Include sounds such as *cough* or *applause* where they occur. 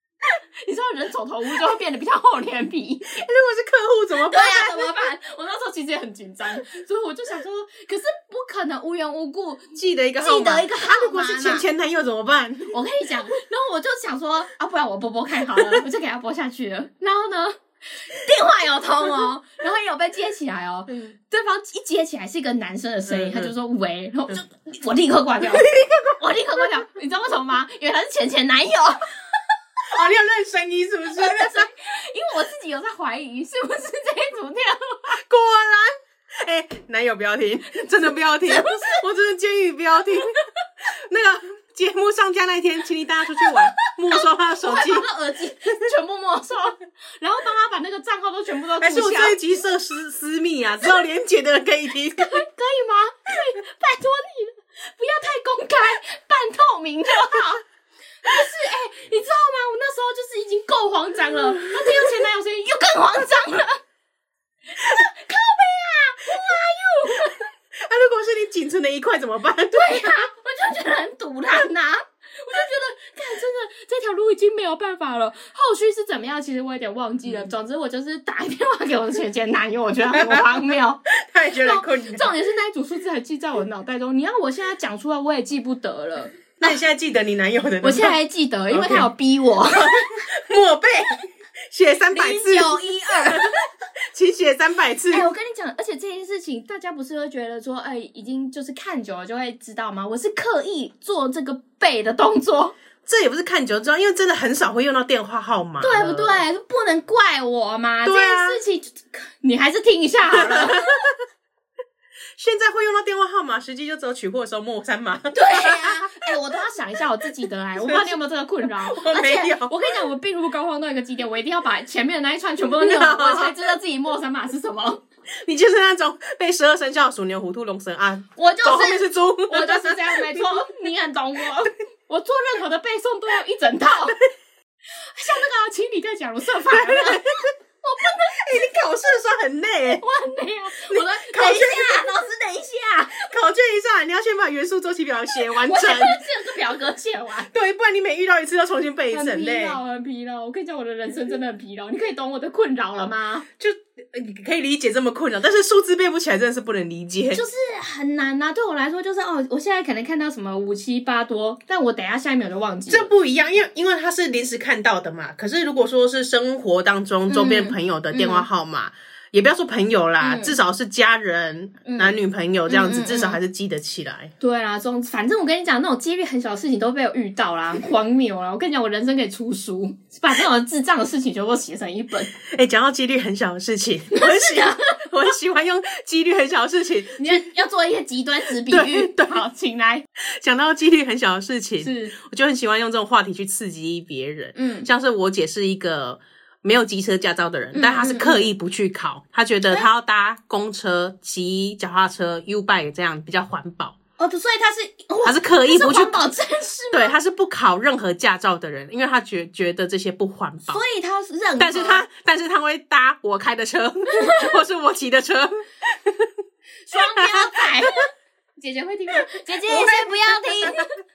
你知道人走投无路就会变得比较厚脸皮。如果是客户怎么对办？呀、怎么办？我那时候其实也很紧张，所以我就想说，可是不可能无缘无故。记得一个号码，记得一个号码啊如果是前前男友怎么办？ *laughs* 我跟你讲，然后我就想说，啊，不然我拨拨看好了，我就给他拨下去了。然后 *laughs* 呢，电话有通哦，然后也有被接起来哦。嗯，对方一接起来是一个男生的声音，嗯他就说喂，然后我就我立刻挂 *laughs* 掉，我立刻挂掉。你知道为什么吗？因为他是前前男 *laughs* 友，哦，你有认声音是不是？ *laughs* 果那时候因为我自己有在怀疑是不是这一组电话。然，哎、男友不要听， *laughs* 真的不要听，我真的 *laughs* *laughs* 建议不要听。那个节目上架那一天，请你大家出去玩，没收他耳机全部没收，然后帮他把那个账号都全部都注 *laughs* 还是我销。这一集设私私密啊，只有连结的人可以听。可以吗？ *laughs* 可以，拜托你了，不要太公开，半透明就好。不是，哎、你知道吗？我那时候就是已经够慌张了，那听到前男友声音又更慌张了。靠背啊！ *laughs* 那、如果是你仅存的一块怎么办？对，对呀、我就觉得很堵烂呐、我就觉得，看，真的这条路已经没有办法了。后续是怎么样？其实我有点忘记了。总之，我就是打电话给我前前男友，我觉得很荒谬。 *laughs* *laughs* 他也觉得很困重难。点是那一组数字还记在我脑袋中，你要我现在讲出来，我也记不得了。那你现在记得你男友的那个？我现在还记得，因为他有逼 *laughs* 我。 *laughs* 默背 *laughs* 写三百字，一二。请写三百次。哎，我跟你讲，而且这件事情，大家不是会觉得说，哎，已经就是看久了就会知道吗？我是刻意做这个背的动作，这也不是看久知道，因为真的很少会用到电话号码。对不对？不能怪我嘛。嗯对啊这件事情，你还是听一下好了。 *laughs* 现在会用到电话号码，实际就只有取货的时候摸三码。 *laughs* 对呀、哎、我都要想一下我自己的哎，我不知道你有没有这个困扰。我而且 *laughs* 没有我跟你讲，我病入膏肓到一个极点，我一定要把前面的那一串全部都念完， *laughs* 我才知道自己陌生码是什么。你就是那种被十二生肖属牛、虎、兔、龙、蛇啊，我就狗后是面是猪。 *laughs* 我就是这样，没错， *laughs* 你很懂我。我做任何的背诵都有一 *laughs* 整套，像那个情侣在讲设法，有没有我 *laughs* 哎、你考试的时候很累、欸，很累啊！我说考等一卷下，老师等一下，考卷一下，你要先把元素周期表写完我整才。把这个表格写完。对，不然你每遇到一次要重新背一次，很很疲累。劳，很疲劳。我跟你讲，我的人生真的很疲劳。你可以懂我的困扰了吗？就呃你可以理解这么困扰，但是数字背不起来真的是不能理解。就是很难呐、对我来说， *laughs* 就是哦，我现在可能看到什么五七八多，但我等一下下一秒就忘记了。这不一样，因为因为他是临时看到的嘛。可是如果说是生活当中周边朋友的电话号码，也不要说朋友啦，至少是家人、男女朋友这样嗯子，嗯嗯至少还是记得起来。对啦，总反正我跟你讲，那种几率很小的事情都被我遇到啦，很荒谬啦！我跟你讲，我人生可以出书，把这种智障的事情全部写成一本。哎、讲到几率很小的事情，我很喜欢，我很喜欢用几率很小的事情你要要做一些极端值比对喻，对好，请 *laughs* 来讲到几率很小的事情，是我就很喜欢用这种话题去刺激别人。嗯像是我姐是一个没有机车驾照的人，嗯哎但她是刻意不去考，她觉得她要搭公车、骑脚踏车、U bike 这样比较环保，哦，所以他是她哇，是刻意是不去环。保战士吗？对，她是不考任何驾照的人，因为她觉觉得这些不环保所。以他是任何，但是她，但是她会搭我开 *laughs* 的车，或是我骑的车。双标仔。 *laughs* 姐姐会听吗？ *laughs* 姐姐先不要听， *laughs*